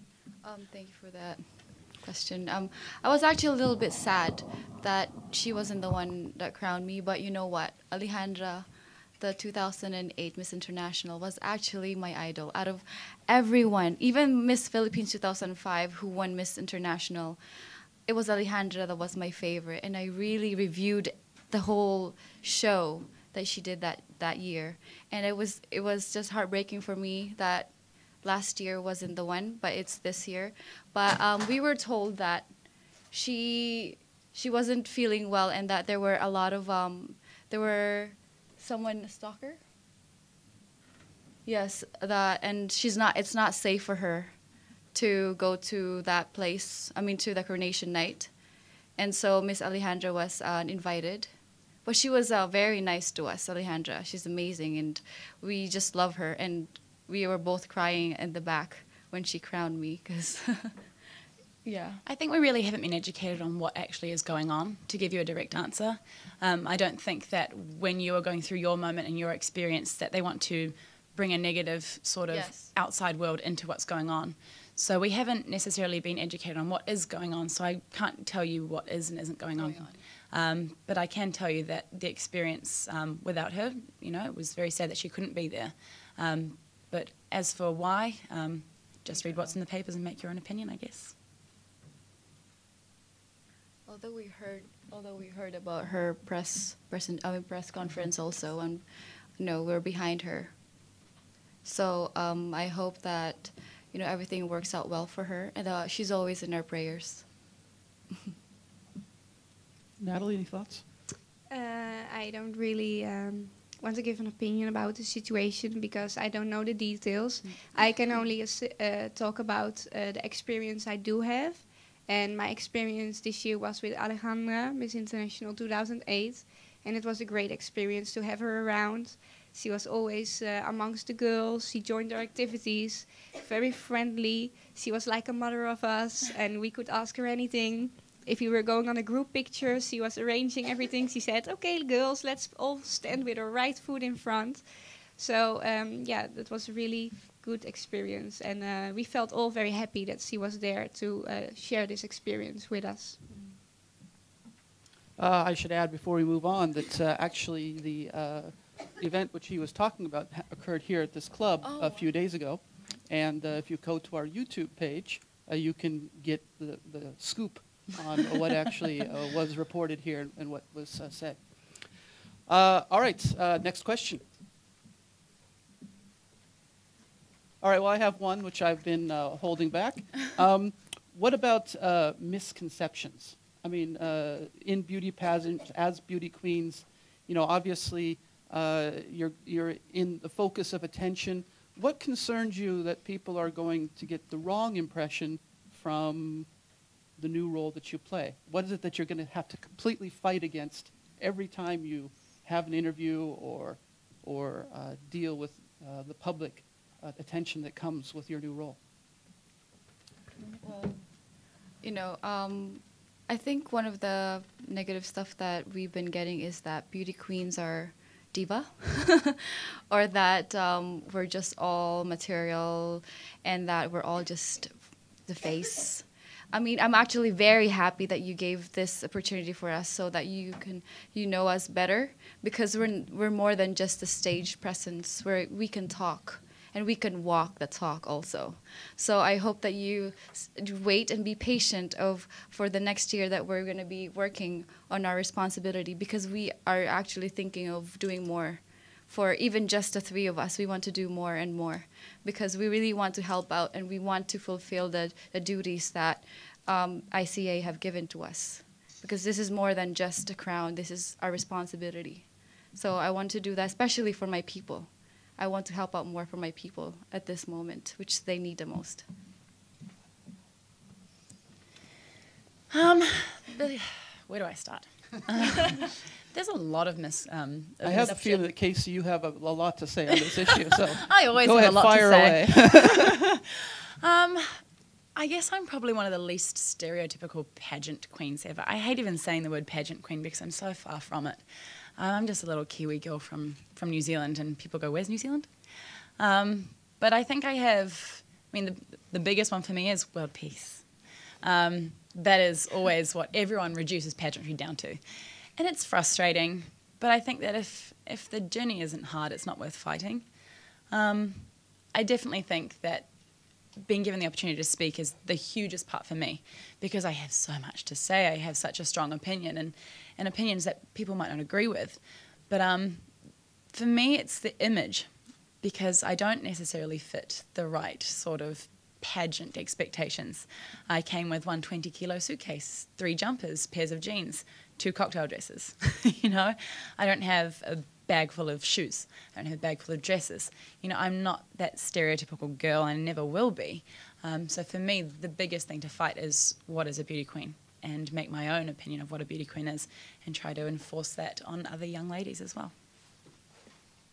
Um, thank you for that question. Um, I was actually a little bit sad that she wasn't the one that crowned me, but you know what? Alejandra, the 2008 Miss International, was actually my idol. Out of everyone, even Miss Philippines 2005, who won Miss International, it was Alejandra that was my favorite, and I really reviewed the whole show that she did that that year, and it was it was just heartbreaking for me that last year wasn't the one, but it's this year. But um, we were told that she she wasn't feeling well, and that there were a lot of um, there were someone a stalker. Yes, that and she's not. It's not safe for her to go to that place. I mean, to the coronation night, and so Miss Alejandra was uh, invited. But she was uh, very nice to us, Alejandra. She's amazing, and we just love her. And we were both crying in the back when she crowned me, because, yeah. I think we really haven't been educated on what actually is going on to give you a direct answer. Um, I don't think that when you are going through your moment and your experience that they want to bring a negative sort of Yes. outside world into what's going on. So we haven't necessarily been educated on what is going on. So I can't tell you what is and isn't going on. Um, but I can tell you that the experience um, without her, you know, it was very sad that she couldn't be there. Um, but as for why, um, just read what's in the papers and make your own opinion, I guess. Although we heard, although we heard about her press, press, I mean, press conference also, and you know we're behind her. So um, I hope that you know everything works out well for her, and uh, she's always in our prayers. Nathalie, any thoughts? Uh, I don't really um, want to give an opinion about the situation because I don't know the details. I can only uh, talk about uh, the experience I do have. And my experience this year was with Alejandra, Miss International 2008. And it was a great experience to have her around. She was always uh, amongst the girls. She joined our activities, very friendly. She was like a mother of us, and we could ask her anything if we were going on a group picture, she was arranging everything. She said, "Okay, girls, let's all stand with our right foot in front." So um, yeah, that was a really good experience, and uh, we felt all very happy that she was there to uh, share this experience with us. Uh, I should add before we move on that uh, actually the uh, event which he was talking about ha- occurred here at this club Oh, a few days ago. And uh, if you go to our YouTube page, uh, you can get the, the scoop on what actually uh, was reported here and what was uh, said. Uh, all right, uh, next question. All right, well, I have one which I've been uh, holding back. Um, what about uh, misconceptions? I mean, uh, in beauty pageants, as beauty queens, you know, obviously uh, you're, you're in the focus of attention. What concerns you that people are going to get the wrong impression from the new role that you play? What is it that you're going to have to completely fight against every time you have an interview or, or uh, deal with uh, the public uh, attention that comes with your new role? Well, you know, um, I think one of the negative stuff that we've been getting is that beauty queens are diva, or that um, we're just all material, and that we're all just the face. I mean, I'm actually very happy that you gave this opportunity for us so that you can you know us better because we're we're more than just a stage presence where we can talk and we can walk the talk also. So I hope that you wait and be patient of for the next year that we're going to be working on our responsibility because we are actually thinking of doing more. For even just the three of us, we want to do more and more because we really want to help out and we want to fulfill the, the duties that um, ICA have given to us. Because this is more than just a crown, this is our responsibility. So I want to do that, especially for my people. I want to help out more for my people at this moment, which they need the most. Um, where do I start? Um, there's a lot of mis. Um, I have a feeling that Casey, you have a, a lot to say on this issue. So I always go have ahead, a lot fire to say. away. Um, I guess I'm probably one of the least stereotypical pageant queens ever. I hate even saying the word pageant queen because I'm so far from it. Um, I'm just a little Kiwi girl from, from New Zealand, and people go, Where's New Zealand? Um, but I think I have, I mean, the, the biggest one for me is world peace. Um, that is always what everyone reduces pageantry down to. And it's frustrating, but I think that if, if the journey isn't hard, it's not worth fighting. Um, I definitely think that being given the opportunity to speak is the hugest part for me because I have so much to say. I have such a strong opinion and, and opinions that people might not agree with. But um, for me, it's the image because I don't necessarily fit the right sort of pageant expectations. I came with one 20 kilo suitcase, three jumpers, pairs of jeans, two cocktail dresses. you know, I don't have a bag full of shoes. I don't have a bag full of dresses. You know, I'm not that stereotypical girl and never will be. Um, so for me, the biggest thing to fight is what is a beauty queen and make my own opinion of what a beauty queen is and try to enforce that on other young ladies as well.